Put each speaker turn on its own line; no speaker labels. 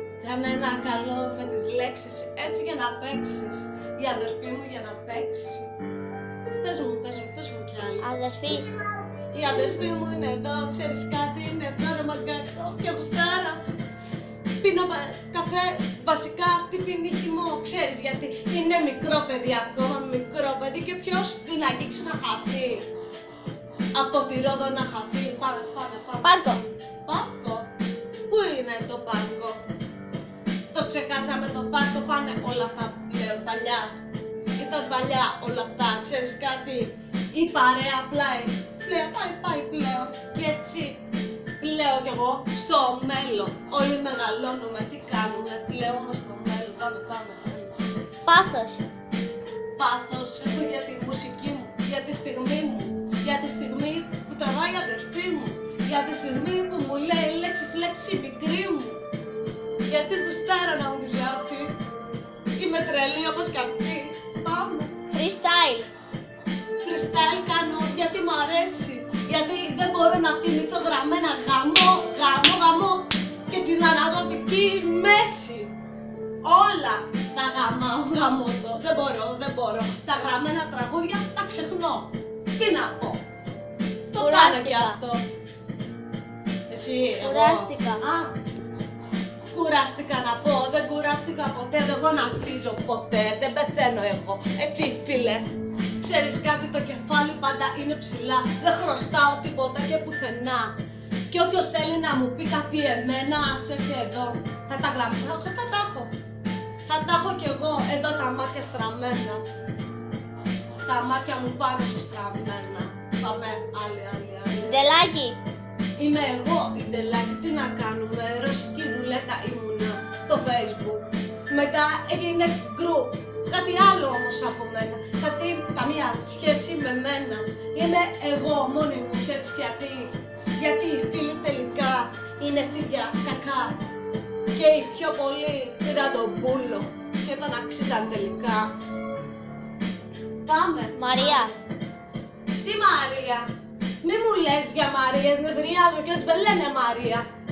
κανένα καλό με τις λέξεις έτσι για να παίξεις. Η αδερφή μου για να παίξει. Πες μου, πες μου, πες μου κι άλλη.
Αδερφή.
Η αδερφή μου είναι εδώ, ξέρεις κάτι, είναι εδώ ρε μαγκάκο και γουστάρα. Πίνω βα- καφέ, βασικά αυτή πίνει χυμό, ξέρεις γιατί είναι μικρό παιδί ακόμα, μικρό παιδί και ποιος την αγγίξει να χαθεί. Από τη Ρόδο να χαθεί, πάμε, πάμε, πάμε.
Πάρκο.
Πάρκο; Πού είναι το πάρκο; Το ξεχάσαμε το πάρκο, πάνε όλα αυτά πλέον παλιά. Ήταν παλιά όλα αυτά, ξέρεις κάτι; Η παρέα πλάι. Πλέον, πάει, πάει πλέον. Και έτσι πλέον κι εγώ στο μέλλον. Όλοι μεγαλώνουμε, τι κάνουμε πλέον στο μέλλον. Πάμε, πάμε.
Πάθος.
Πάθος έχω για τη μουσική μου, για τη στιγμή που μου λέει λέξεις λέξεις η μικρή μου. Γιατί γουστάρω να μου τις λέω αυτή. Είμαι τρελή όπως κι αυτή. Πάμε.
Freestyle.
Freestyle κάνω γιατί μ' αρέσει. Γιατί δεν μπορώ να θυμηθώ γραμμένα γαμό, γαμό, γαμό και την αναγωγική μέση. Όλα τα γαμάω γαμώ το. Δεν μπορώ, δεν μπορώ. Τα γραμμένα τραγούδια τα ξεχνώ. Τι να πω. Το κάνω
Κουράστηκα.
και αυτό. Εσύ, εγώ.
Κουράστηκα.
Α, κουράστηκα να πω, δεν κουράστηκα ποτέ, δεν γονατίζω ποτέ, δεν πεθαίνω εγώ. Έτσι φίλε, ξέρεις κάτι το κεφάλι πάντα είναι ψηλά, δεν χρωστάω τίποτα και πουθενά. Και όποιος θέλει να μου πει κάτι εμένα, ας έρθει εδώ. Θα τα γραμμάω, θα τα έχω. Θα τα έχω κι εγώ εδώ τα μάτια στραμμένα. Τα μάτια μου πάνω σε στραμμένα. Πάμε, άλλη, άλλη, άλλη.
Ντελάκι.
Είμαι εγώ η Ντελάκη, τι να κάνουμε, ρωσική ρουλέτα ήμουνα στο facebook. Μετά έγινε group, κάτι άλλο όμως από μένα, κάτι καμία σχέση με μένα. Είμαι εγώ μόνη μου, ξέρεις γιατί, γιατί οι φίλοι τελικά είναι φίδια κακά. Και οι πιο πολλοί πήραν τον πούλο και τον αξίζαν τελικά. Πάμε.
Μαρία.
τι Μαρία, μη μου λες για Μαρίες, νευριάζω και με λένε Μαρία.